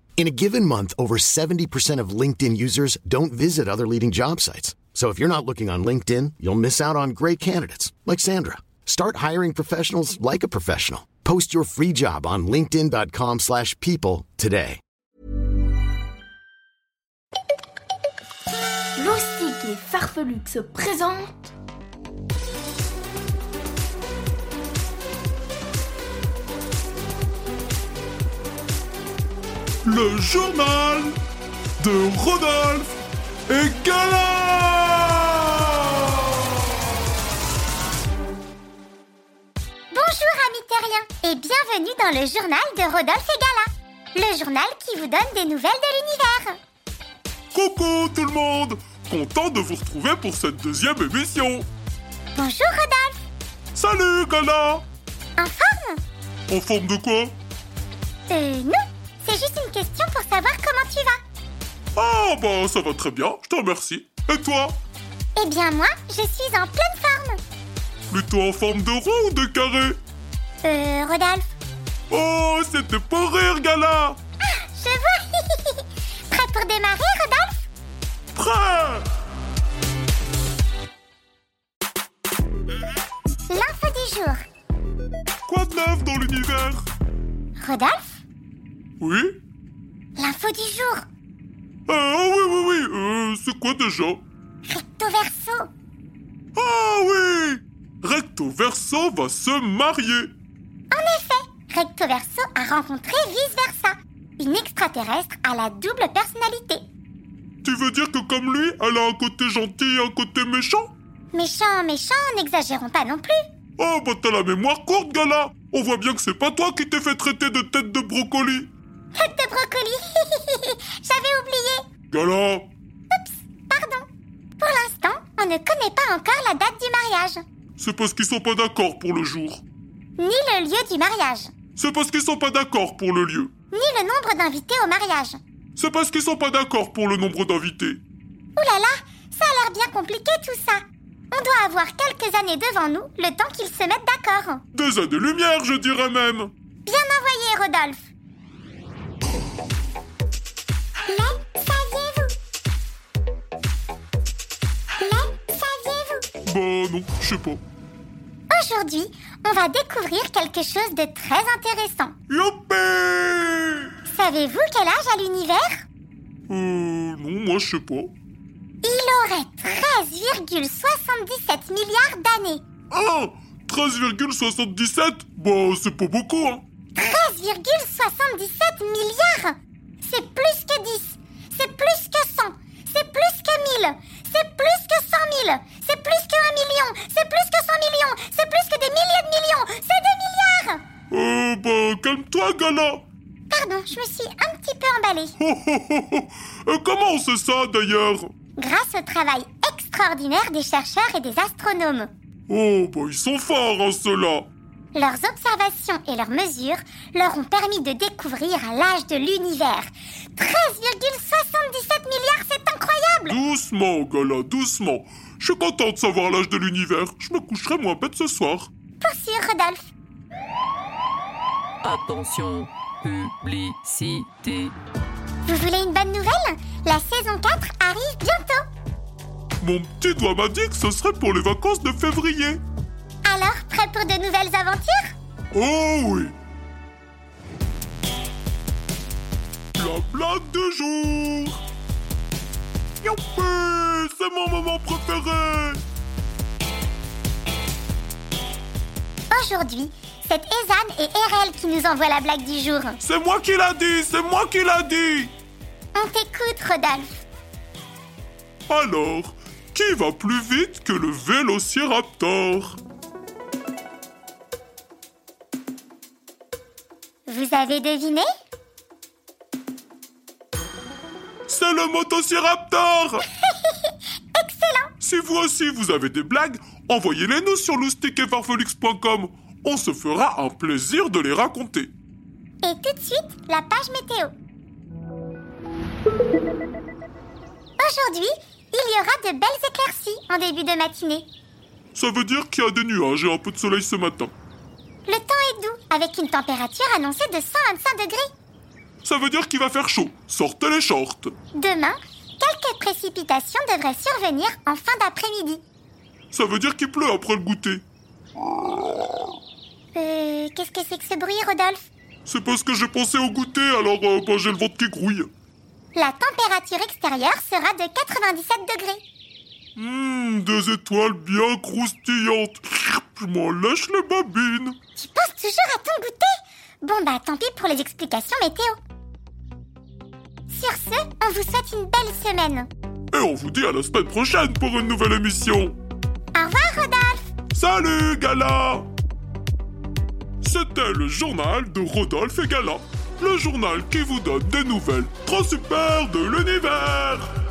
In a given month, over 70% of LinkedIn users don't visit other leading job sites. So if you're not looking on LinkedIn, you'll miss out on great candidates like Sandra. Start hiring professionals like a professional. Post your free job on linkedin.com/people slash people today. Loustique et Farfelux se présentent Le journal de Rodolphe et Gala Bonjour amis terriens et bienvenue dans le journal de Rodolphe et Gala, le journal qui vous donne des nouvelles de l'univers. Coucou tout le monde Content de vous retrouver pour cette deuxième émission Bonjour Rodolphe, Salut Gala en forme En forme de quoi Euh non, c'est juste une question pour savoir comment tu vas. Ah bah ça va très bien, je te remercie. Et toi Eh bien moi, je suis en pleine forme. Plutôt en forme de rond ou de carré Euh Rodolphe, Oh, c'était pour rire Gala Ah, je vois. Prêt pour démarrer Rodolphe Prêt L'info du jour. Quoi de neuf dans l'univers Rodolphe, Oui l'info du jour. Ah oui oui oui, euh, c'est quoi déjà Recto verso. Ah oui Recto Verso va se marier En effet, Recto verso a rencontré vice versa, une extraterrestre à la double personnalité. Tu veux dire que comme lui, elle a un côté gentil et un côté méchant Méchant, méchant, n'exagérons pas non plus. Oh bah t'as la mémoire courte, Gala On voit bien que c'est pas toi qui t'es fait traiter de tête de brocoli Tête de brocoli J'avais oublié Gala Pardon Pour l'instant, on ne connaît pas encore la date du mariage, C'est parce qu'ils sont pas d'accord pour le jour. ni le lieu du mariage, C'est parce qu'ils sont pas d'accord pour le lieu. ni le nombre d'invités au mariage. C'est parce qu'ils sont pas d'accord pour le nombre d'invités. Ouh là là, ça a l'air bien compliqué tout ça On doit avoir quelques années devant nous, le temps qu'ils se mettent d'accord. Des années-lumière, je dirais même Bien envoyé, Rodolphe Le saviez-vous Le saviez-vous Bah non, je sais pas. Aujourd'hui, on va découvrir quelque chose de très intéressant. Youpi Savez-vous quel âge a l'univers Euh, non, moi je sais pas. Il aurait 13,77 milliards d'années. Ah 13,77 Bah, c'est pas beaucoup, hein 13,77 milliards C'est plus que 10, c'est plus que 100, c'est plus que 1000, c'est plus que 100 000, c'est plus que 1 million, c'est plus que 100 millions, c'est plus que des milliers de millions, c'est des milliards Euh, bah, calme-toi, Gala Pardon, je me suis un petit peu emballée. Oh, oh, oh, oh. Et comment c'est ça, d'ailleurs Grâce au travail extraordinaire des chercheurs et des astronomes. Oh, bah, ils sont forts, hein, ceux-là Leurs observations et leurs mesures leur ont permis de découvrir l'âge de l'univers. 13,77 milliards, c'est incroyable Doucement, Gala, doucement Je suis content de savoir l'âge de l'univers. Je me coucherai moins bête ce soir. Poursuivre, Rodolphe. Attention, publicité. Vous voulez une bonne nouvelle La saison 4 arrive bientôt Mon petit doigt m'a dit que ce serait pour les vacances de février. Alors, prêt pour de nouvelles aventures Oh oui La blague du jour Youpi C'est mon moment préféré Aujourd'hui, c'est Ezan et Erel qui nous envoient la blague du jour. C'est moi qui l'a dit C'est moi qui l'a dit On t'écoute, Rodolphe. Alors, qui va plus vite que le vélociraptor Vous avez deviné C'est le motociraptor Excellent Si vous aussi vous avez des blagues, envoyez-les nous sur loustiquetfarfelux.com. On se fera un plaisir de les raconter. Et tout de suite, la page météo. Aujourd'hui, il y aura de belles éclaircies en début de matinée. Ça veut dire qu'il y a des nuages et un peu de soleil ce matin. Le temps est doux, avec une température annoncée de 125 degrés. Ça veut dire qu'il va faire chaud. Sortez les shorts. Demain, quelques précipitations devraient survenir en fin d'après-midi. Ça veut dire qu'il pleut après le goûter. Euh, qu'est-ce que c'est que ce bruit, Rodolphe C'est parce que j'ai pensé au goûter, alors euh, bah, j'ai le ventre qui grouille. La température extérieure sera de 97 degrés. Hum, des étoiles bien croustillantes. Je m'en lâche les babines. Tu penses toujours à ton goûter Bon bah tant pis pour les explications météo. Sur ce, on vous souhaite une belle semaine. Et on vous dit à la semaine prochaine pour une nouvelle émission. Au revoir Rodolphe Salut, Gala C'était le journal de Rodolphe et Gala. Le journal qui vous donne des nouvelles trop super de l'univers